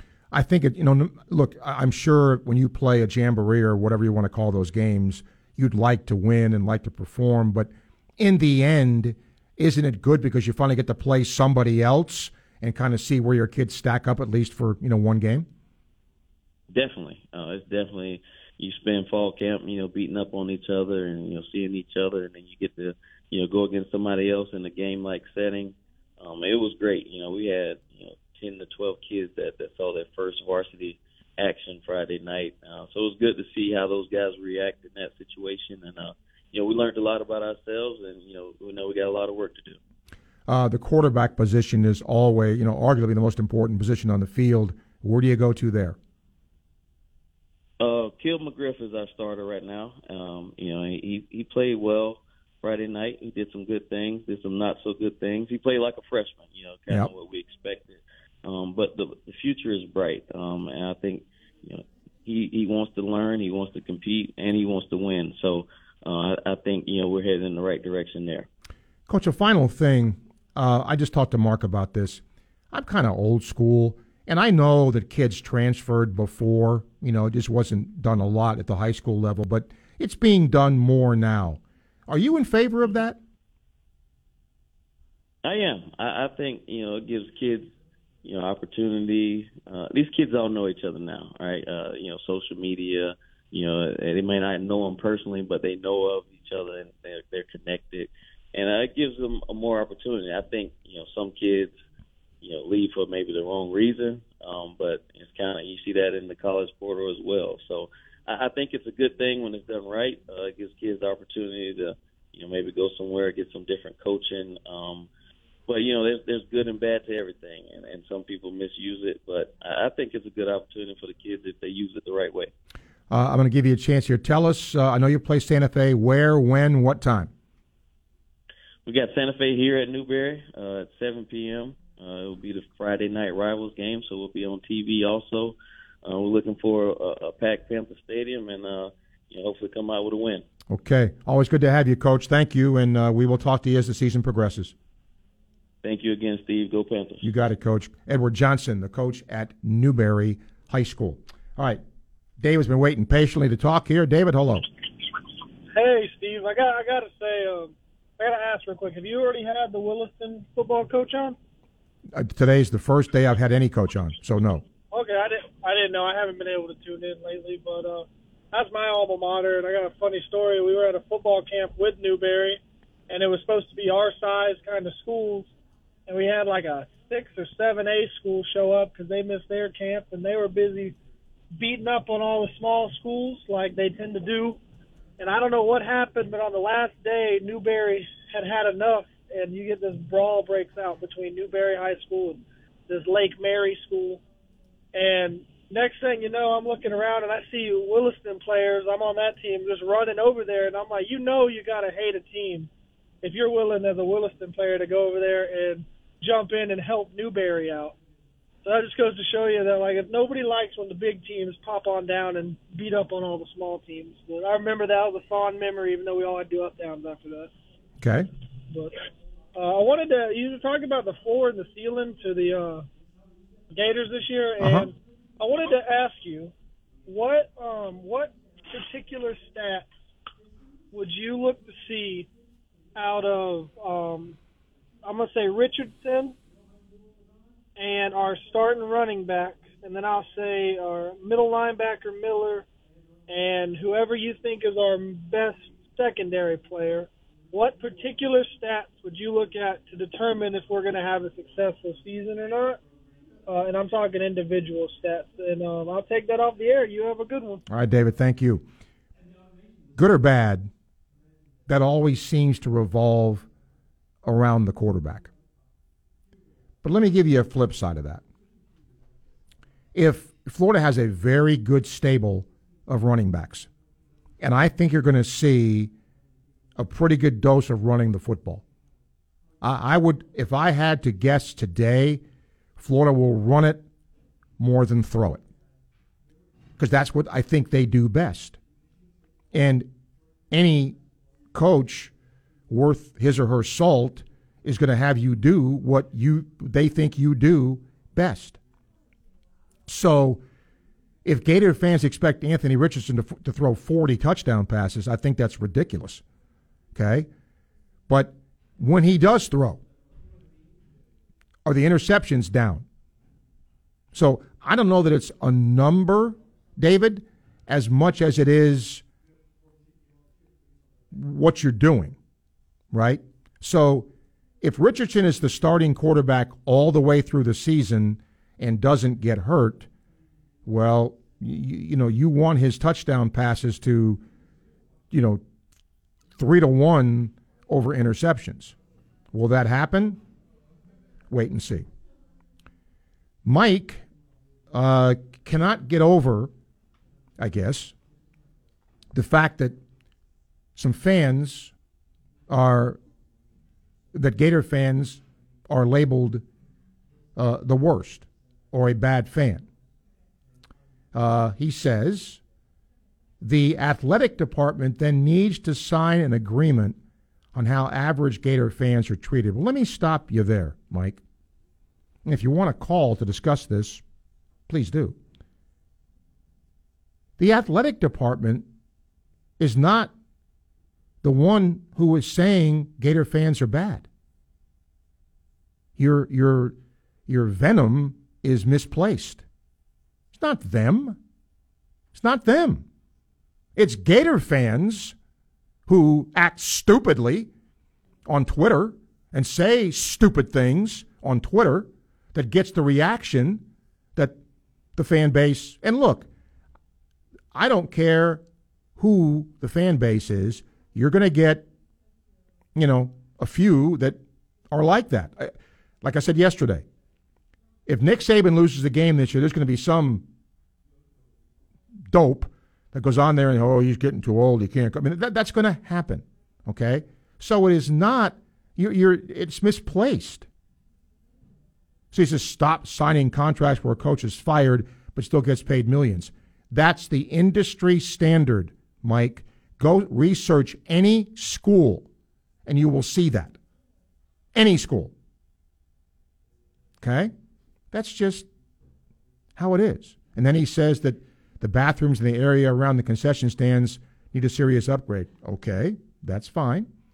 I think it. You know, look, I'm sure when you play a jamboree or whatever you want to call those games, you'd like to win and like to perform. But in the end, isn't it good because you finally get to play somebody else and kind of see where your kids stack up at least for you know one game? Definitely, uh, it's definitely you spend fall camp, you know, beating up on each other and you know seeing each other, and then you get to you know go against somebody else in a game like setting. Um, it was great. You know, we had you know ten to twelve kids that that saw their first varsity action Friday night. Uh, so it was good to see how those guys react in that situation, and uh, you know we learned a lot about ourselves, and you know we know we got a lot of work to do. Uh, the quarterback position is always, you know, arguably the most important position on the field. Where do you go to there? Uh, Kill McGriff is our starter right now. Um, you know, he he played well Friday night. He did some good things, did some not so good things. He played like a freshman, you know, kind yep. of what we expected. Um, but the, the future is bright, um, and I think you know he he wants to learn, he wants to compete, and he wants to win. So uh, I, I think you know we're heading in the right direction there. Coach, a final thing. Uh, I just talked to Mark about this. I'm kind of old school, and I know that kids transferred before. You know, it just wasn't done a lot at the high school level, but it's being done more now. Are you in favor of that? I am. I, I think you know it gives kids you know, opportunity. Uh, these kids all know each other now, right? Uh, you know, social media. You know, they may not know them personally, but they know of each other and they're they're connected, and uh, it gives them a more opportunity. I think you know some kids, you know, leave for maybe the wrong reason, um, but it's kind of you see that in the college portal as well. So I, I think it's a good thing when it's done right. Uh, it gives kids the opportunity to you know maybe go somewhere, get some different coaching. Um, but you know, there's there's good and bad to everything, and, and some people misuse it. But I think it's a good opportunity for the kids if they use it the right way. Uh, I'm going to give you a chance here. Tell us. Uh, I know you play Santa Fe. Where, when, what time? We got Santa Fe here at Newberry uh, at 7 p.m. Uh, it will be the Friday night rivals game, so we'll be on TV also. Uh, we're looking for a, a packed Panther Stadium, and uh, you know, hopefully come out with a win. Okay, always good to have you, Coach. Thank you, and uh, we will talk to you as the season progresses. Thank you again, Steve. Go Panthers. You got it, Coach. Edward Johnson, the coach at Newberry High School. All right. David's been waiting patiently to talk here. David, hello. Hey, Steve. I got I got to say, um, I got to ask real quick. Have you already had the Williston football coach on? Uh, today's the first day I've had any coach on, so no. Okay, I didn't I didn't know. I haven't been able to tune in lately, but uh, that's my alma mater, and I got a funny story. We were at a football camp with Newberry, and it was supposed to be our size kind of schools and we had like a six or seven A school show up because they missed their camp and they were busy beating up on all the small schools like they tend to do. And I don't know what happened, but on the last day, Newberry had had enough, and you get this brawl breaks out between Newberry High School and this Lake Mary School. And next thing you know, I'm looking around and I see Williston players. I'm on that team just running over there, and I'm like, you know, you gotta hate a team if you're willing as a Williston player to go over there and jump in and help Newberry out. So that just goes to show you that like if nobody likes when the big teams pop on down and beat up on all the small teams. But I remember that was a fond memory, even though we all had to do up downs after that. Okay. But uh, I wanted to you were talking about the floor and the ceiling to the uh, Gators this year, and Uh-huh. I wanted to ask you what um, what particular stats would you look to see out of um, I'm gonna say Richardson and our starting running back, and then I'll say our middle linebacker Miller, and whoever you think is our best secondary player. What particular stats would you look at to determine if we're going to have a successful season or not? Uh, and I'm talking individual stats. And um, I'll take that off the air. You have a good one. All right, David, thank you. Good or bad, that always seems to revolve around the quarterback. But let me give you a flip side of that. If Florida has a very good stable of running backs, and I think you're going to see a pretty good dose of running the football. I, I would, if I had to guess today, Florida will run it more than throw it because that's what I think they do best. And any coach worth his or her salt is going to have you do what you they think you do best. So, if Gator fans expect Anthony Richardson to, to throw 40 touchdown passes, I think that's ridiculous. Okay? But when he does throw, are the interceptions down? So I don't know that it's a number, David, as much as it is what you're doing, right? So if Richardson is the starting quarterback all the way through the season and doesn't get hurt, well, you, you know, you want his touchdown passes to, you know, three to one over interceptions. Will that happen? Wait and see. Mike uh, cannot get over, I guess, the fact that some fans are that Gator fans are labeled uh, the worst or a bad fan. Uh, he says the athletic department then needs to sign an agreement on how average Gator fans are treated. Well, let me stop you there, Mike. If you want to call to discuss this, please do. The athletic department is not the one who is saying Gator fans are bad. Your your your venom is misplaced. It's not them. It's not them. It's Gator fans who act stupidly on Twitter and say stupid things on Twitter that gets the reaction that the fan base and look, I don't care who the fan base is, you're going to get you know, a few that are like that. I, like I said yesterday, if Nick Saban loses the game this year, there's going to be some dope that goes on there and oh, he's getting too old, he can't. I mean, that, that's going to happen. Okay, so it is not. You're, you're. It's misplaced. So he says stop signing contracts where a coach is fired but still gets paid millions. That's the industry standard, Mike. Go research any school, and you will see that. Any school. Okay, that's just how it is. And then he says that the bathrooms in the area around the concession stands need a serious upgrade. Okay, that's fine.